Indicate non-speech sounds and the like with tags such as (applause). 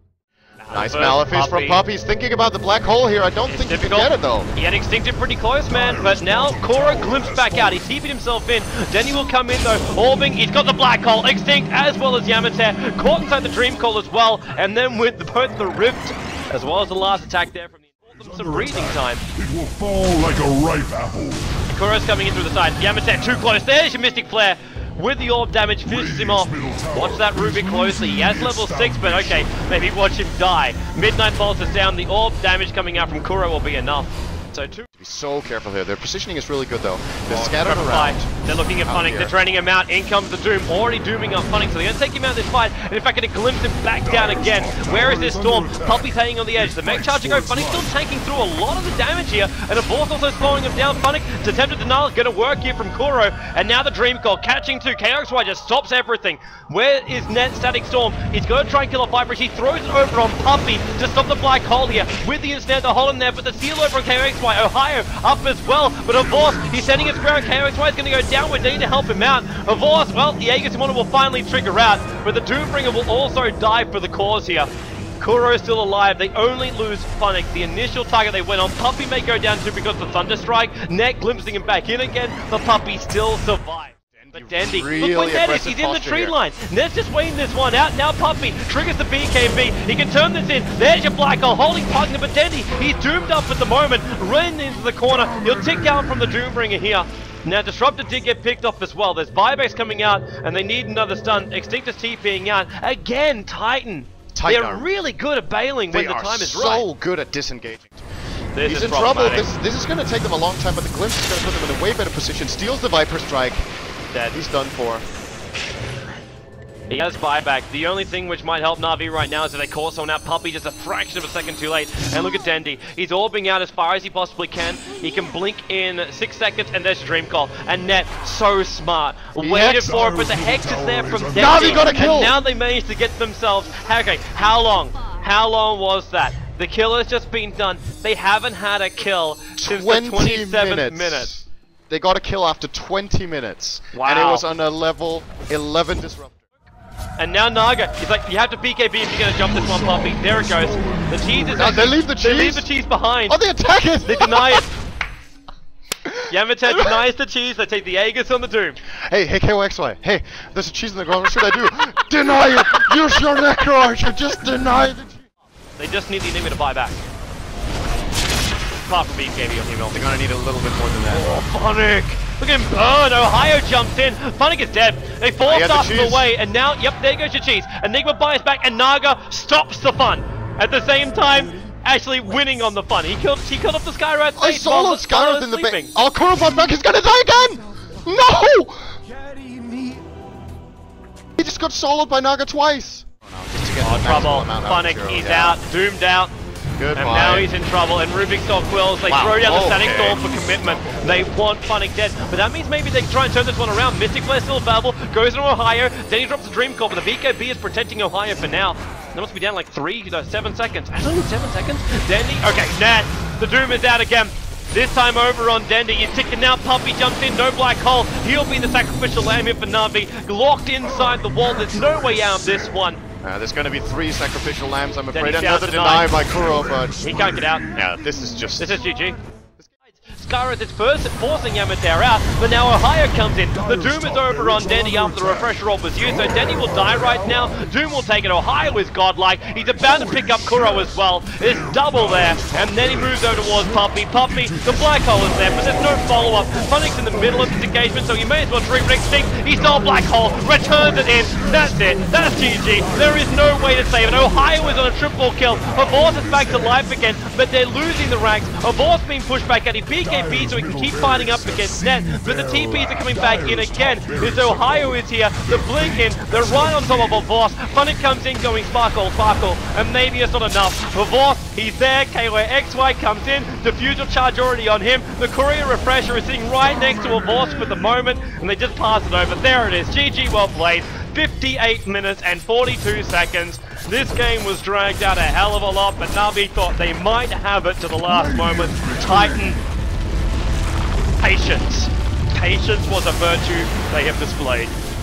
Nice Malefice from Puppey. He's thinking about the black hole here. I don't It's think he difficult. can get it though. He had Extincted pretty close, man, but now Korra glimpsed back out. He's keeping himself in. Dendi will come in though. Orbing, he's got the black hole. Xtinct as well as Yamate. Caught inside the Dream Coil as well. And then with the, both the Rift as well as the last attack there from the some breathing time. It will fall like a ripe apple. Korra's coming in through the side. Yamate too close. There's your Mystic Flare. With the orb damage, finishes him off. Watch that Rubik closely. He has level 6, but okay, maybe watch him die. Midnight Pulse is down. The orb damage coming out from Kuro will be enough. So two. Be so careful here. Their positioning is really good though. They're Oh, scattered around. fight. They're looking at Out Funn1k. They're draining him out. In comes the Doom. Already dooming up Funn1k. So they're going to take him out of this fight. And in fact, going to glimpse him back down again. Where is this Storm? Puppey's hanging on the edge. The mech charging over. Funn1k still tanking through a lot of the damage here. And Avorth also slowing him down. Funn1k to attempted denial is going to work here from Kuro. And now the Dream Coil catching two. KXY just stops everything. Where is Net Static Storm? He's going to try and kill a Viper. He throws it over on Puppey to stop the black hole here. With the instant the hole in there. But the seal over on KXY. Ohaiyo up as well. But Avorth, he's sending his ground. KXY is going to go downward. They need to help him out. Avorth, well, the Aegis Immortal will finally trigger out. But the Doombringer will also die for the cause here. Kuro is still alive. They only lose Funn1k. The initial target they went on, Puppey may go down too because of the Thunder Strike. Net glimpsing him back in again. The Puppey still survives. But Dendi, really look where Net is. He's in the tree here. line. Net's just waiting this one out. Now Puppey triggers the BKB. He can turn this in. There's your black hole holding Pugna, but Dendi, he's doomed up at the moment. Running into the corner. He'll tick down from the Doombringer here. Now Disruptor did get picked off as well. There's buybacks coming out, and they need another stun. Xtinct is TPing out. Again, Titan. Titan They're are- really good at bailing when the time is so right. So good at disengaging. This He's is in trouble. This, this is going to take them a long time, but the glimpse is going to put them in a way better position. Steals the Viper Strike. Dead. He's done for. He has buyback. The only thing which might help Navi right now is if they call someone out. Puppey just a fraction of a second too late. And look at Dendi. He's orbing out as far as he possibly can. He can blink in six seconds, and there's Dream Coil. And Net, so smart. Waited for it, but the Hex is there from Dendi. Navi got a kill. And now they managed to get themselves... Okay, how long? How long was that? The kill has just been done. They haven't had a kill since the 27th minutes. minute. They got a kill after 20 minutes. And it was on a level 11 disruptor. And now Naga, he's like, you have to PKB if you're gonna jump this one, Puppey. There it goes. The cheese is No, they leave the cheese. They leave the cheese behind. Oh, they attack it! They deny it. (laughs) Yamate denies the cheese. They take the Aegis on the Doom. Hey, hey, KOXY. Hey, there's a cheese in the ground. What should I do? deny it! Use your Necro Archer! Just deny the cheese! They just need the enemy to buy back. Apart from BKB on email. They're gonna need a little bit more than that. Oh, Funnick! Look at him burn! Ohaiyo jumps in. Funn1k is dead. They forced got the us away, and now, yep, there goes your cheese. Enigma buys back, and Naga stops the fun. At the same time, actually winning on the fun. He killed, he killed off the Skywrath. I soloed the Skywrath in the base. Oh, Kurobot back. He's gonna die again! No! He just got soloed by Naga twice. Oh, trouble. Funn1k, he's out, doomed out. Goodbye. And now he's in trouble, and Rubik's Star Quills, they Wow, throw down the Static okay. Storm for commitment. They want Funn1k dead, but that means maybe they can try and turn this one around. Mystic Flare still available, goes into Ohaiyo, then he drops the Dream Coil, but the BKB is protecting Ohaiyo for now. They must be down like three, no, seven seconds. Actually, seven seconds? Dendi, okay, Nat, the Doom is out again. This time over on Dendi, he's ticking now, Puppey jumps in, no black hole. He'll be the sacrificial lamb here for Navi. Locked inside the wall, there's no way out of this one. Uh, there's gonna be three sacrificial lambs, I'm afraid. Another to deny by Kuro, but... He can't get out. Yeah, this is just... This is GG. Skywrath is first forcing Yamater out, but now Ohaiyo comes in. The Doom is over on Dendi after the refresher orb was used, so Dendi will die right now. Doom will take it. Ohaiyo is godlike. He's about to pick up Kuro as well. There's double there, and then he moves over towards Puppey. Puppey, the black hole is there, but there's no follow-up. Funn1k's in the middle of engagement, so you may as well trigger Extinct. He saw black hole, returns it in. That's it. That's GG. There is no way to save it. Ohaiyo is on a triple kill. Avorth is back to life again, but they're losing the ranks. Avorth's being pushed back out. He BKB so he can keep fighting up against Net, but the TPs are coming back in again. As Ohaiyo is here, the blink in, they're right on top of Avorth. Funn1k comes in going sparkle, sparkle, and maybe it's not enough. Avorth, he's there. KOA XY comes in, diffusal charge already on him. The courier refresher is sitting right next to Avorth for the moment, and they just pass it over. There it is. GG well played. 58 minutes and 42 seconds. This game was dragged out a hell of a lot, but Navi thought they might have it to the last moment. Titan, patience. patience was a virtue they have displayed.